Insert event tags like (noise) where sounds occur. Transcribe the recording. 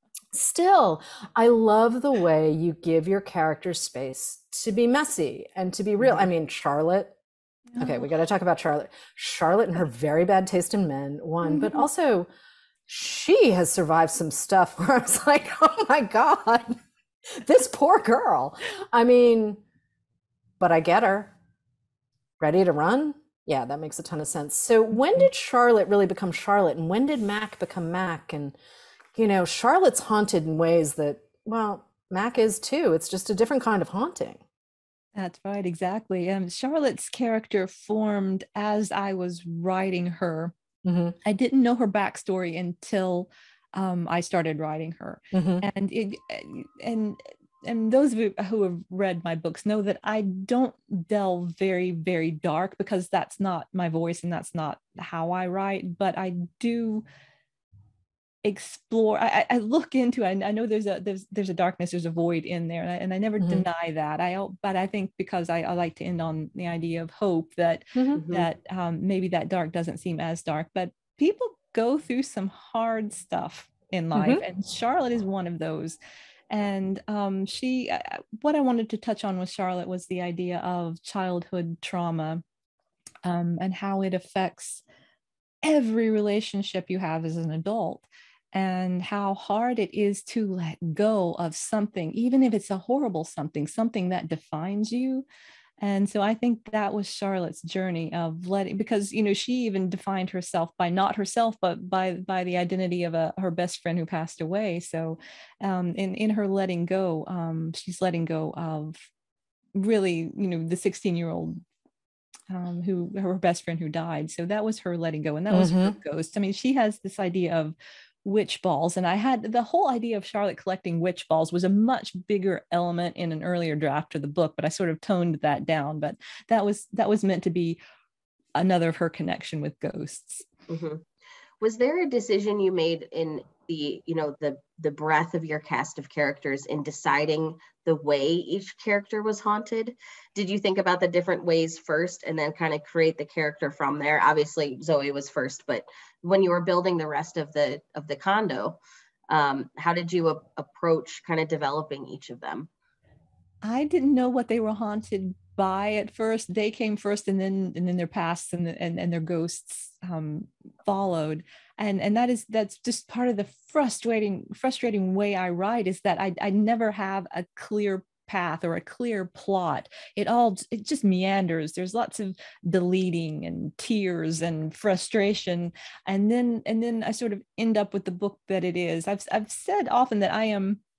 still, I love the way you give your characters space to be messy and to be real. I mm-hmm. mean, Charlotte Okay, we got to talk about Charlotte. Charlotte and her very bad taste in men, one, mm-hmm. but also she has survived some stuff (laughs) where I was like, oh my God, this poor girl. I mean, but I get her. Ready to run? Yeah, that makes a ton of sense. So when did Charlotte really become Charlotte? And when did Mac become Mac? And, you know, Charlotte's haunted in ways that, well, Mac is too. It's just a different kind of haunting. That's right, exactly. Um, Charlotte's character formed as I was writing her. Mm-hmm. I didn't know her backstory until um, I started writing her, mm-hmm. and it, and and those of you who have read my books know that I don't delve very very dark because that's not my voice and that's not how I write. But I do explore I, I look into I, I know there's a there's there's a darkness there's a void in there and I, and I never mm-hmm. deny that I but I think because I, I like to end on the idea of hope that mm-hmm. that um, maybe that dark doesn't seem as dark but people go through some hard stuff in life mm-hmm. and Charlotte is one of those and um, she uh, what I wanted to touch on with Charlotte was the idea of childhood trauma um, and how it affects every relationship you have as an adult and how hard it is to let go of something, even if it's a horrible something, something that defines you. and so i think that was charlotte's journey of letting because you know she even defined herself by not herself but by by the identity of a her best friend who passed away so um in in her letting go um she's letting go of really you know the 16 year old um, who her best friend who died. So that was her letting go, and that was mm-hmm. her ghost. I mean, she has this idea of witch balls and i had the whole idea of charlotte collecting witch balls was a much bigger element in an earlier draft of the book but i sort of toned that down but that was that was meant to be another of her connection with ghosts mm-hmm. Was there a decision you made in the you know the the breadth of your cast of characters in deciding the way each character was haunted? Did you think about the different ways first and then kind of create the character from there? Obviously zoe was first but when you were building the rest of the of the condo um, how did you a- approach kind of developing each of them? I didn't know what they were haunted by at first they came first and then and then their pasts and and, and their ghosts um, followed. And and that is that's just part of the frustrating frustrating way i write is that i, I never have a clear path or a clear plot. It all it just meanders. There's lots of deleting and tears and frustration. And then and then i sort of end up with the book that it is. I've, I've said often that i am